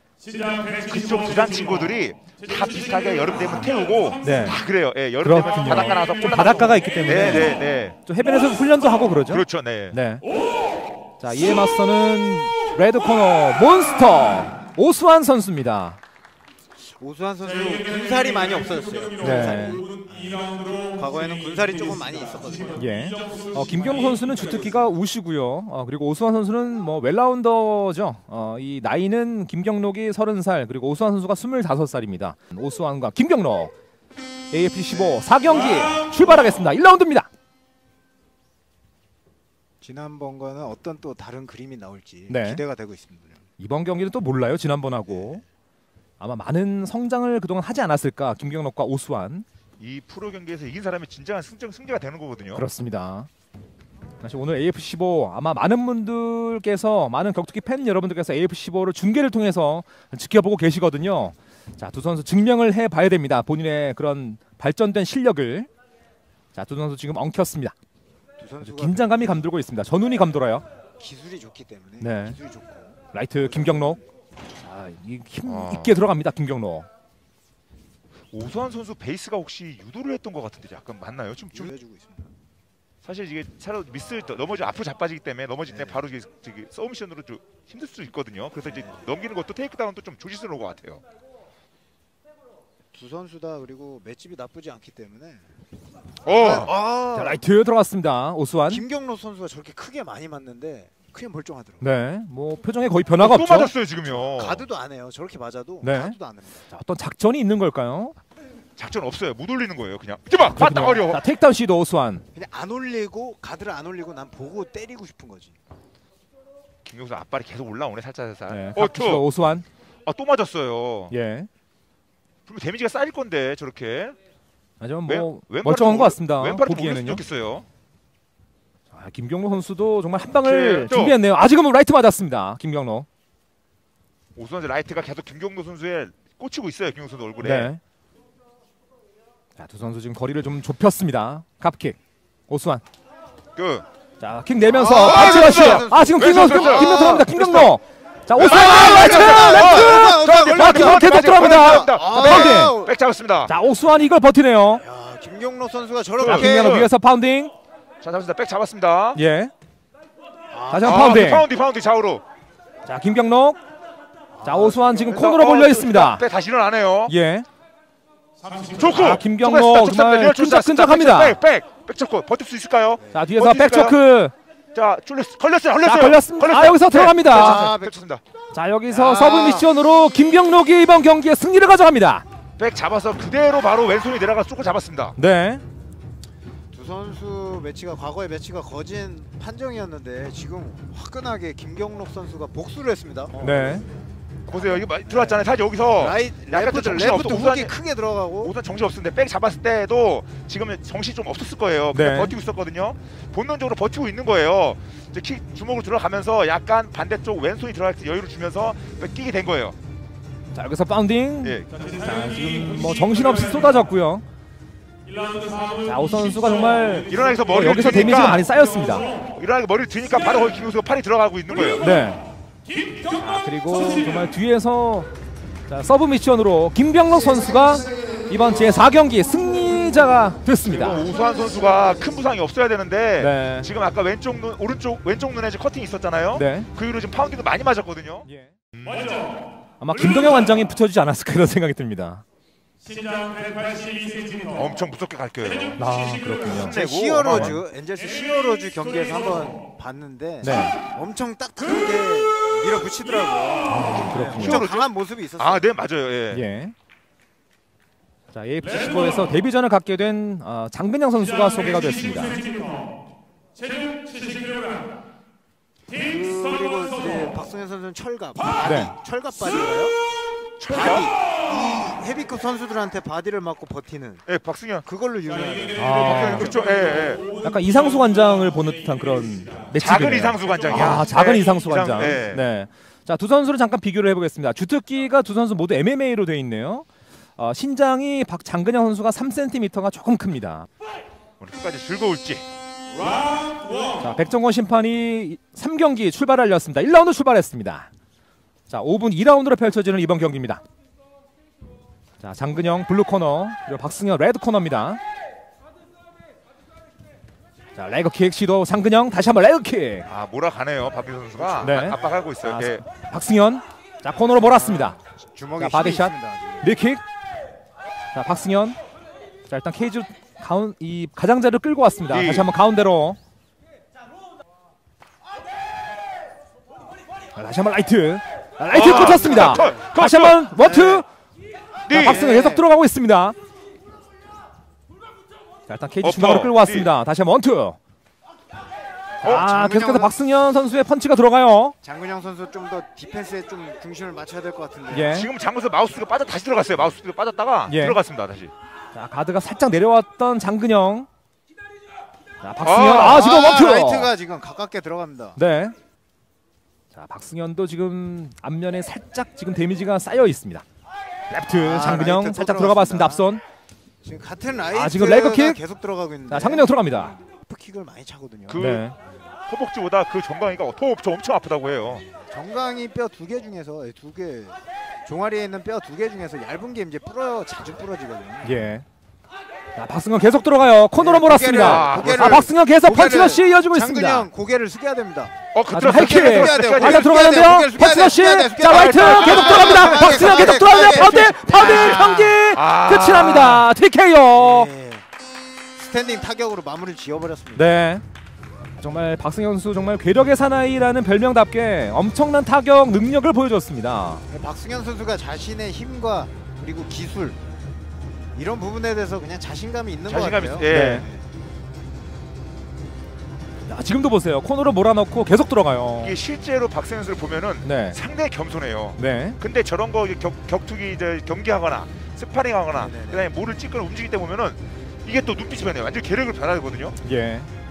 신장 그쪽 175 부산 친구들이 다 비슷하게 여름 되면 태우고 네. 다 그래요. 예, 여름 되면 그렇군요. 바닷가 나와서 좀 콜라 바닷가가. 있기 때문에 네, 네, 네. 좀 해변에서 훈련도 하고 그러죠. 그렇죠, 네. 네. 자 이에 맞서는 레드 코너 몬스터 오수환 선수입니다. 오수환 선수 군살이 많이 없어졌어요. 네. 과거에는 군살이 조금 많이 있었거든요. 예. 어, 김경록 선수는 주특기가 우시고요. 어, 그리고 오수환 선수는 뭐 웰라운더죠. 어, 이 나이는 김경록이 30살 그리고 오수환 선수가 25살입니다. 오수환과 김경록 AFC 15 4경기 출발하겠습니다. 1라운드입니다. 지난번과는 어떤 또 다른 그림이 나올지 네. 기대가 되고 있습니다. 이번 경기는 또 몰라요. 지난번하고 아마 많은 성장을 그동안 하지 않았을까 김경록과 오수환 이 프로 경기에서 이긴 사람이 진정한 승정 승리가 되는 거거든요. 그렇습니다. 사실 오늘 AF15 아마 많은 분들께서 많은 격투기 팬 여러분들께서 AF15를 중계를 통해서 지켜보고 계시거든요. 자, 두 선수 증명을 해 봐야 됩니다. 본인의 그런 발전된 실력을. 자, 두 선수 지금 엉켰습니다. 두 선수가 긴장감이 감돌고 있습니다. 전운이 감돌아요. 기술이 좋기 때문에 네. 기술이 좋고 라이트 김경록. 자, 이힘 아. 있게 들어갑니다. 김경록. 오수환 선수 베이스가 혹시 유도를 했던 것 같은데 약간 맞나요? 지금 좀 해주고 있습니다. 사실 이게 차로 미스 넘어져 앞으로 자빠지기 때문에 넘어질 때 네. 바로 저기 서브미션으로 좀 힘들 수 있거든요. 그래서 이제 넘기는 것도 테이크다운도 좀 조심스러운 것 같아요. 두 선수 다 그리고 맷집이 나쁘지 않기 때문에 어, 아, 자, 라이트 들어갔습니다. 오수환. 김경록 선수가 저렇게 크게 많이 맞는데 크게 멀쩡하더라고요. 네. 뭐 표정에 거의 변화가 또 없죠. 맞았어요 지금요. 가드도 안 해요. 저렇게 맞아도 네. 가드도 안 합니다. 자, 어떤 작전이 있는 걸까요? 작전 없어요. 못 올리는 거예요. 그냥. 이봐, 맞다. 어려워. 자, 테이크다운 시도 오수환. 그냥 안 올리고 가드를 안 올리고 난 보고 때리고 싶은 거지. 김경수 앞발이 계속 올라오네 살짝 살짝. 네, 어, 또, 오수환. 아, 또 맞았어요. 예. 그리고 데미지가 쌓일 건데 저렇게. 하지만 왼- 뭐 왼팔은 멀쩡한 좀것 같습니다. 올렸으면 보기에는요. 좋겠어요. 자, 김경록 선수도 정말 한 방을 네, 또. 준비했네요. 아직은 라이트 맞았습니다. 오수환 선수 라이트가 계속 김경도 선수에 꽂히고 있어요. 김경수 선수 얼굴에. 네. 자, 두 선수 지금 거리를 좀 좁혔습니다. 갑킥. 오수환. 그 자, 킥 내면서 아. 왼손, 아, 지금. 김경록 들어갑니다. 김경록. 자, 아, 라이트! 라이트! 아, 들어갑니다. 아, 파운딩. 백 잡았습니다. 자, 오수환 이걸 버티네요. 야, 김경록 선수가 자, 저렇게 김경록 위에서 파운딩. 자, 잡았습니다. 백 잡았습니다. 예. 아, 다시 아, 한번 파운딩. 파운딩 파운딩 좌우로. 자, 김경록. 자, 오수환 지금 어, 몰려 있습니다. 백 다시 일어나네요. 예. 좋고. 아, 김경록 정말 끈적끈적합니다. 백, 백, 백 좋고 버틸 수 있을까요? 자, 뒤에서? 백초크. 자, 줄렸, 걸렸어요, 걸렸어요. 자, 걸렸습니다. 아, 여기서 들어갑니다. 아, 백 좋습니다. 자, 여기서 야. 서브 미션으로 김경록이 이번 경기에 승리를 가져갑니다. 백 잡아서 그대로 바로 왼손이 내려가 쏘고 잡았습니다. 네. 두 선수 매치가 과거의 매치가 거진 판정이었는데 지금 화끈하게 김경록 선수가 복수를 했습니다. 네. 보세요, 이거 마- 들어왔잖아요. 사실 여기서 라이 약간 레프트 레프트 우선이- 크게 들어가고 우선 정신 없었는데 백 잡았을 때도 지금 정신 좀 없었을 거예요. 그냥 네. 버티고 있었거든요. 본능적으로 버티고 있는 거예요. 이제 킥 주먹으로 들어가면서 약간 반대쪽 왼손이 들어갈 때 여유를 주면서 백 끼게 된 거예요. 자, 여기서 파운딩. 예. 자, 지금 뭐 정신없이 쏟아졌고요. 자, 오 선수가 정말 일어나서 뭐 머리를 여기서 드니까 데미지가 많이 쌓였습니다. 일어나서 머리를 드니까 바로 거기 김용수가 팔이 들어가고 있는 거예요. 네. 자, 그리고 정말 뒤에서 자, 서브 미션으로 김병록 선수가 이번 제 4경기 승리자가 됐습니다. 오수환 선수가 큰 부상이 없어야 되는데 네. 지금 아까 왼쪽 눈 오른쪽 왼쪽 눈에 지금 커팅이 있었잖아요. 네. 그 이후로 지금 파운딩도 많이 맞았거든요. 예. 아마 김동영 원장이 붙여주지 않았을까 이런 생각이 듭니다. 신장 182cm. 엄청 무섭게 갈 거예요. 아 그렇군요. 제 힘내고 히어로즈 엔젤스 히어로즈 경기에서 한번 봤는데 네. 엄청 딱딱하게 밀어붙이더라고요. 그렇군요. 히어로즈? 강한 모습이 있었어요. 아, 네 맞아요. 예. 예. 자 AFC 15에서 데뷔전을 갖게 된 어, 장근영 선수가 소개가 됐습니다. 체중 70kg. 그리고 이제 박승현 선수는 철갑, 네. 철갑 바디가요? 바디. 이 헤비급 선수들한테 바디를 맞고 버티는 예, 박승현. 그걸로 유명해요. 아, 그렇죠. 예, 예. 약간 이상수 관장을 보는 듯한 그런 매치네요. 작은 이상수 관장이야. 아, 작은 네, 이상수 이상- 관장. 예. 네. 자, 두 선수를 잠깐 비교를 해보겠습니다. 주특기가 두 선수 모두 MMA로 되어 있네요. 어, 신장이 박 장근영 선수가 3cm가 조금 큽니다. 오늘 끝까지 즐거울지. 자, 백정권 심판이 3경기 출발을 알렸습니다. 1라운드 출발했습니다. 자, 5분 2라운드로 펼쳐지는 이번 경기입니다. 자, 장근영 블루 코너, 그리고 박승현 레드 코너입니다. 자 레그킥 시도 장근영 다시 한번 레그킥. 아 몰아가네요 박비 선수가 네. 아, 압박하고 있어요. 아, 예. 박승현 자 코너로 몰았습니다. 주먹에 자, 바디샷. 리킥. 자 박승현. 자 일단 케이지 가운 이 가장자를 끌고 왔습니다. 예. 다시 한번 가운데로. 자, 다시 한번 라이트. 자, 라이트 아, 꽂혔습니다. 다시 한번 원투. 네. 자, 박승현 계속 들어가고 있습니다. 자 일단 케이지 어퍼, 중앙으로 끌고 왔습니다. 다시 한번 원투. 아 장근영 계속해서 선- 박승현 선수의 펀치가 들어가요. 장근영 선수 좀 더 디펜스에 좀 중심을 맞춰야 될 것 같은데. 예. 지금 장구서 마우스가 빠져 다시 들어갔어요. 마우스가 빠졌다가 예. 들어갔습니다. 다시. 자 가드가 살짝 내려왔던 장근영. 자 박승현 아, 아, 지금 원투. 라이트가 지금 가깝게 들어갑니다. 네. 자 박승현도 지금 앞면에 살짝 지금 데미지가 쌓여 있습니다. 레프트 아, 장근영 라이트 또 살짝 들어가 봤습니다. 들어갔습니다. 앞손. 지금 같은 라이트가 아, 지금 레그킥? 계속 들어가고 있는데. 자 장근영 들어갑니다. 킥을 많이 차거든요. 그 네. 허벅지보다 그 정강이가 더, 더 엄청 아프다고 해요. 정강이 뼈 두 개 중에서 두 개 종아리에 있는 뼈 두 개 중에서 얇은 게 이제 부러 자주 부러지거든요. 예. 자 박승현 계속 들어가요. 코너로 네, 몰았습니다. 고개를- 아 박승현 계속 펀치러시 이어지고 있습니다. 장근영 고개를 숙여야 됩니다. 어, 그 아, 들어갔어요. 하이킥! 고개를 들어가는데요. 펀치러시. 자 라이트. 계속 들어갑니다. 박승현 계속 돼요. 파운드 파운드 네. 경기 아. 끝이 납니다. TKO. 네. 스탠딩 타격으로 마무리를 지어버렸습니다. 네. 정말 박승현 선수 정말 괴력의 사나이라는 별명답게 엄청난 타격 능력을 보여줬습니다. 박승현 선수가 자신의 힘과 그리고 기술 이런 부분에 대해서 그냥 자신감이 있는 것 자신감 같아요. 있. 예. 네. 자, 지금도 보세요. 코너로 몰아넣고 계속 들어가요. 이게 실제로 박세현 선수를 보면은 네. 상당히 겸손해요. 네. 근데 저런 거 격, 격투기 이제 경기하거나 스파링하거나 네네네. 그다음에 물을 찌거나 움직일 때 보면은 이게 또 눈빛이 변해요. 완전 계력을 변하거든요. 예.